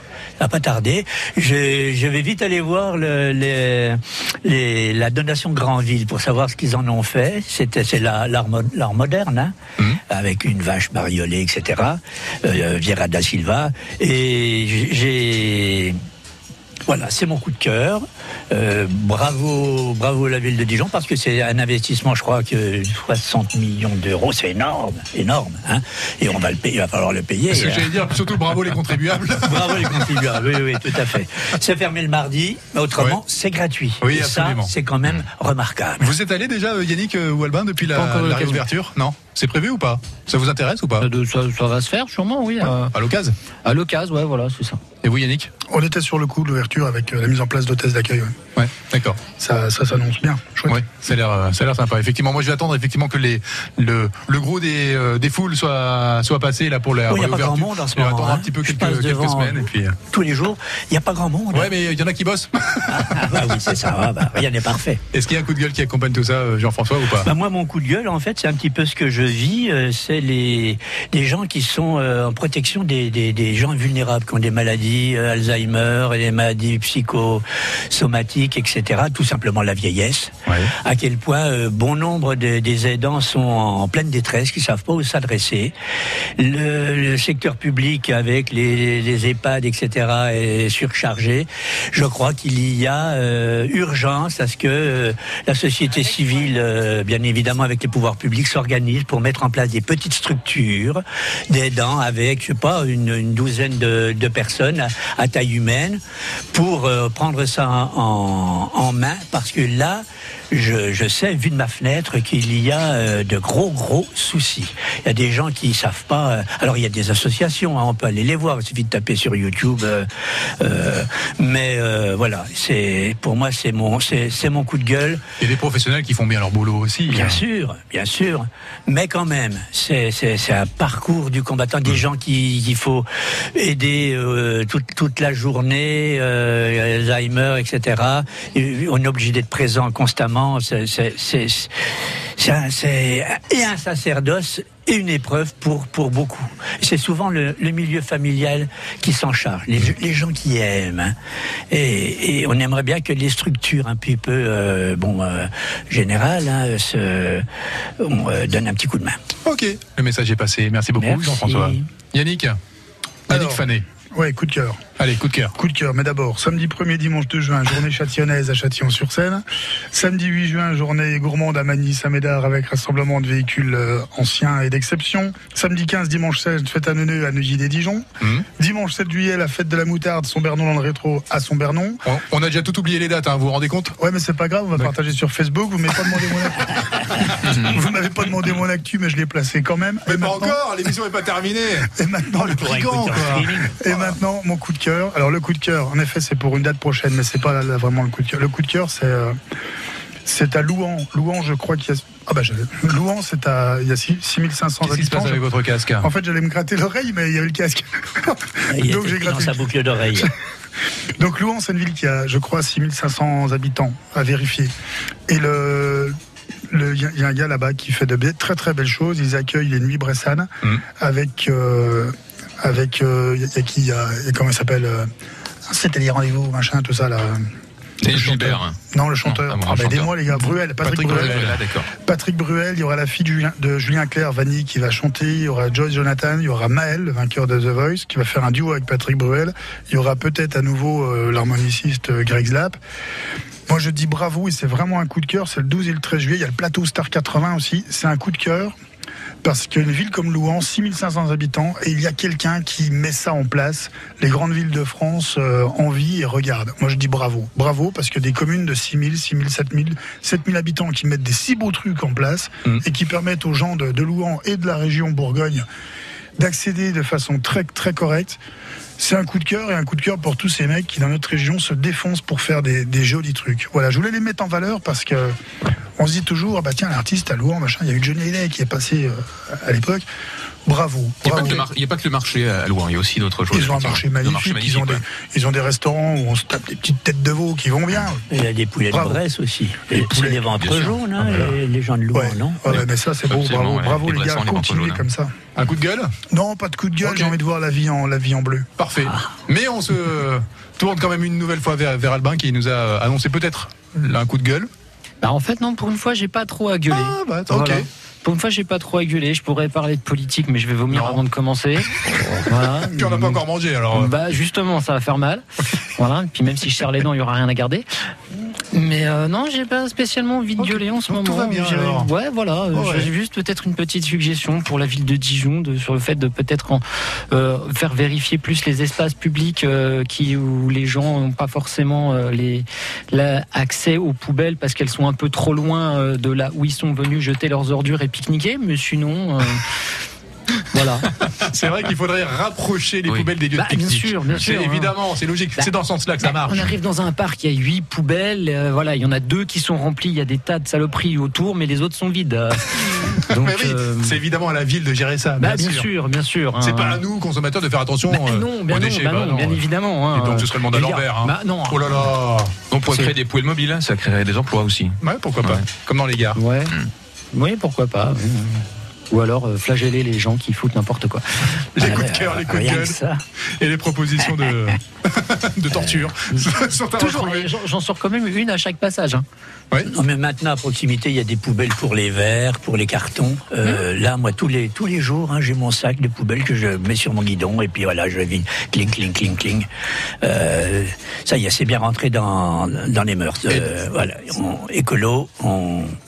Ça va pas tarder. Je, je vais vite aller voir le- les- les- la donation Grandville pour savoir ce qu'ils en ont fait. C'était- C'est la- l'art mo- l'art moderne, hein, Mhm. avec une vache bariolée, etc. Euh, Vieira da Silva. Et j- j'ai... Voilà, c'est mon coup de cœur. Euh, bravo, bravo la ville de Dijon parce que c'est un investissement, je crois que 60 millions d'euros, c'est énorme, énorme. hein. Et on va le payer, il va falloir le payer. hein. Parce que j'allais dire, surtout bravo les contribuables. Bravo les contribuables, oui, oui, tout à fait. C'est fermé le mardi, mais autrement, Ouais. c'est gratuit. Oui, Et ça, absolument. Mmh. c'est quand même remarquable. Vous êtes allé déjà, euh, Yannick euh, ou Albin, depuis Pas la, encore la eu l'occasion. Euh, réouverture Non C'est prévu ou pas Ça vous intéresse ou pas Ça, de- ça- ça va se faire sûrement, oui. euh, À l'occasion à l'occasion, ouais, voilà, c'est ça. Et vous, Yannick On était sur le coup de l'ouverture avec euh, la mise en place d'hôtesses d'accueil. ouais. Ouais, d'accord. Ça, ça s'annonce bien. Chouette. Ouais, ça a l'air, euh, ça a l'air sympa. Effectivement, moi, je vais attendre effectivement que les, le, le gros des, euh, des foules soit, soit passé là pour la Oui, il y a pas réouverture. grand monde en ce Je vais moment, attendre un hein. petit peu Je quelques, passe quelques devant. hein. semaines et puis. euh, Tous les jours, il n'y a pas grand monde. Ouais, mais il y en a qui bossent. Ah, bah oui, c'est ça, ah, bah, rien n'est parfait. Est-ce qu'il y a un coup de gueule qui accompagne tout ça, euh, Jean-François, ou pas Bah, moi, mon coup de gueule, en fait, c'est un petit peu ce que je vis. euh, c'est les, les gens qui sont euh, en protection des, des- des gens vulnérables, qui ont des maladies euh, Alzheimer, et des maladies psychosomatiques, etc. Tout simplement la vieillesse. Ouais. À quel point euh, bon nombre de- des aidants sont en pleine détresse, qui savent pas où s'adresser. Le, le secteur public, avec les, les EHPAD, etc., est surchargé. Je crois qu'il y a euh, urgence à ce que euh, la société civile, euh, bien évidemment avec les pouvoirs publics, s'organise pour mettre en place des petites structures d'aidants avec, je sais pas, une, une douzaine de, de personnes à, à taille humaine pour euh, prendre ça en, en main parce que là, je, je sais, vu de ma fenêtre, qu'il y a euh, de gros, gros soucis. Il y a des gens qui ne savent pas. euh, alors, il y a des associations, hein, on peut aller les voir, il suffit de taper sur YouTube. euh, euh, mais euh, voilà, c'est pour moi, c'est mon, c'est c'est mon coup de gueule. Il y a des professionnels qui font bien leur boulot aussi. Bien hein. sûr, bien sûr. Mais quand même, c'est Mm. c'est- c'est un parcours du combattant, des gens qui- qu'il faut aider euh, toute, toute la la journée, euh, Alzheimer, etc. Et on est obligé d'être présent constamment. C'est c'est- c'est- c'est un, c'est- et un sacerdoce et une épreuve pour, pour beaucoup. C'est souvent le, le milieu familial qui s'en charge, les, les gens qui aiment. hein. Et, et on aimerait bien que les structures un petit peu euh, bon, euh, générales hein, se, on, euh, donnent un petit coup de main. Ok, le message est passé. Merci beaucoup, Merci. Jean-François. Yannick Yannick Alors. Fané. Ouais, coup de cœur. Allez, coup de cœur. Coup de cœur, mais d'abord, samedi 1er, dimanche 2 juin, journée châtillonnaise à Châtillon-sur-Seine. Samedi 8 juin, journée gourmande à Magny-Saint-Médard avec rassemblement de véhicules euh, anciens et d'exception. Samedi 15, dimanche 16, fête à Neuneu à Neuilly-des-Dijon. Mhm. Dimanche 7 juillet, la fête de la moutarde, son Bernon dans le rétro à son Bernon. On, on a déjà tout oublié les dates, hein, vous vous rendez compte Ouais, mais c'est pas grave, on va partager sur Facebook. Vous m'avez pas demandé mon actu. vous m'avez pas demandé mon actu, mais je l'ai placé quand même. Et maintenant- l'émission n'est pas terminée. Et maintenant, le brigand, quoi. Et maintenant, mon coup de cœur. Alors, le coup de cœur, en effet, c'est pour une date prochaine, mais c'est pas là, là, vraiment le coup de cœur. Le coup de cœur, c'est. euh, c'est à Louan. Louan, je crois qu'il y a. Ah bah, je- Louan, c'est à. Il y a six- 6500 Qu'est-ce qui se passe habitants. avec Ah, votre casque En fait, j'allais me gratter l'oreille, mais il y avait le casque. Il Donc, était j'ai pris dans gratté. sa boucle d'oreille. Donc Louan, c'est une ville qui a, je crois, 6500 habitants à vérifier. Et le... le- Il y, a- il y a un gars là-bas qui fait de be- très très belles choses. Ils accueillent les nuits bressanes Mm. Mhm. avec euh, avec euh, il y, a- il y a qui il y a- il y a comment il s'appelle euh, C'était les rendez-vous machin tout ça là. C'est Le chanteur. Gilbert. Non le chanteur. ah bon, Ah, un bah, chanteur. aidez-moi les gars. Bruel, Patrick, Bruel. Là, d'accord. Patrick Bruel, il y aura la fille de Julien, de Julien Clerc, Vanny, qui va chanter, il y aura Joyce Jonathan, il y aura Maël, le vainqueur de The Voice, qui va faire un duo avec Patrick Bruel, il y aura peut-être à nouveau euh, l'harmoniciste euh, Greg Slap. Moi je dis bravo et c'est vraiment un coup de cœur, c'est le 12 et le 13 juillet, il y a le plateau Star 80 aussi, c'est un coup de cœur. Parce qu'une ville comme Louan, 6500 habitants, et il y a quelqu'un qui met ça en place, les grandes villes de France euh, en vie et regardent. Moi, je dis bravo. Bravo, parce que des communes de 6000, 6000, 7000, 7000 habitants qui mettent des si beaux trucs en place et qui permettent aux gens de, de Louan et de la région Bourgogne d'accéder de façon très, très correcte. C'est un coup de cœur et un coup de cœur pour tous ces mecs qui, dans notre région, se défoncent pour faire des, des jolis trucs. Voilà, je voulais les mettre en valeur parce que on se dit toujours, ah bah tiens, l'artiste à Louan, machin, il y a eu Johnny Hallyday qui est passé euh, à l'époque. Bravo. Il n'y a, pas bravo. que le mar- il y a pas que le marché à Louvain, il y a aussi d'autres choses. Ils ont un marché effectivement. magnifique, ils, ont magnifique, des, ouais. ils ont des restaurants où on se tape des petites têtes de veau qui vont bien. Il y a des poulets Bravo. de Bresse aussi. Des Et C'est poulets, Ah, les ventres sûr. jaunes, hein, les, les gens de Louvain, Ouais, non Ouais, ouais, mais ça c'est beau, Absolument, bravo, ouais. bravo les Les gars, Bressans, les continuez Bordelais. comme ça. Un coup de gueule Non, pas de coup de gueule, Ok. j'ai envie de voir la vie en, la vie en bleu. Parfait. Mais on se tourne quand même une nouvelle fois vers, vers Albin qui nous a annoncé peut-être un coup de gueule. Bah, en fait, non, pour une fois, j'ai pas trop à gueuler. Ah, bah, ok. Pour une fois, j'ai pas trop à gueuler. Je pourrais parler de politique, mais je vais vomir Non. avant de commencer. voilà. Puis on n'a pas encore mangé alors. euh, Bah justement, ça va faire mal. voilà. Puis même si je serre les dents, il y aura rien à garder. Mais euh, non, j'ai pas spécialement envie de Ok. gueuler en ce Donc, moment. tout va bien, J'ai- alors. Oh, Ouais, voilà. euh, Ouais. J'ai juste peut-être une petite suggestion pour la ville de Dijon de, sur le fait de peut-être en, euh, faire vérifier plus les espaces publics euh, qui où les gens n'ont pas forcément euh, les la- accès aux poubelles parce qu'elles sont un peu trop loin euh, de là où ils sont venus jeter leurs ordures et pique-niquer. Mais sinon, euh, voilà. euh, C'est vrai qu'il faudrait rapprocher les Oui. poubelles des lieux Bah, de bien pique-nique. sûr, bien C'est sûr, hein. évidemment, c'est logique. Bah, c'est dans ce sens-là que ça marche. On arrive dans un parc, il y a huit poubelles, euh, voilà, il y en a deux qui sont remplies, il y a des tas de saloperies autour, mais les autres sont vides. euh. Donc, Mais oui, euh, c'est évidemment à la ville de gérer ça. bah, bien, sûr, bien sûr. hein. C'est pas à nous, consommateurs, de faire attention Bah, euh, non, bien, aux non, déchets. bah bah non, non. bien évidemment. hein. Et donc ce serait le monde à Je veux dire, l'envers. hein. bah, non. Oh là là On pourrait C'est- créer des poubelles mobiles, hein, ça créerait des emplois aussi. Ouais, pourquoi pas Ouais. Comme dans les gares. Ouais. Oui, pourquoi pas. Ou alors euh, flageller les gens qui foutent n'importe quoi. Les Ah, coups de Euh, cœur, les coups de rien gueule. que ça. Et les propositions de, de torture sont à Toujours, retrouver. j'en- j'en sors quand même une à chaque passage. hein. Non, mais maintenant, à proximité, il y a des poubelles pour les verres, pour les cartons. Euh, Là, moi, tous les, tous les jours, hein, j'ai mon sac de poubelle que je mets sur mon guidon et puis voilà, je vide. Cling, cling, cling, cling. Euh, ça y est, c'est bien rentré dans, dans les mœurs. Euh, voilà, on- écolo, on,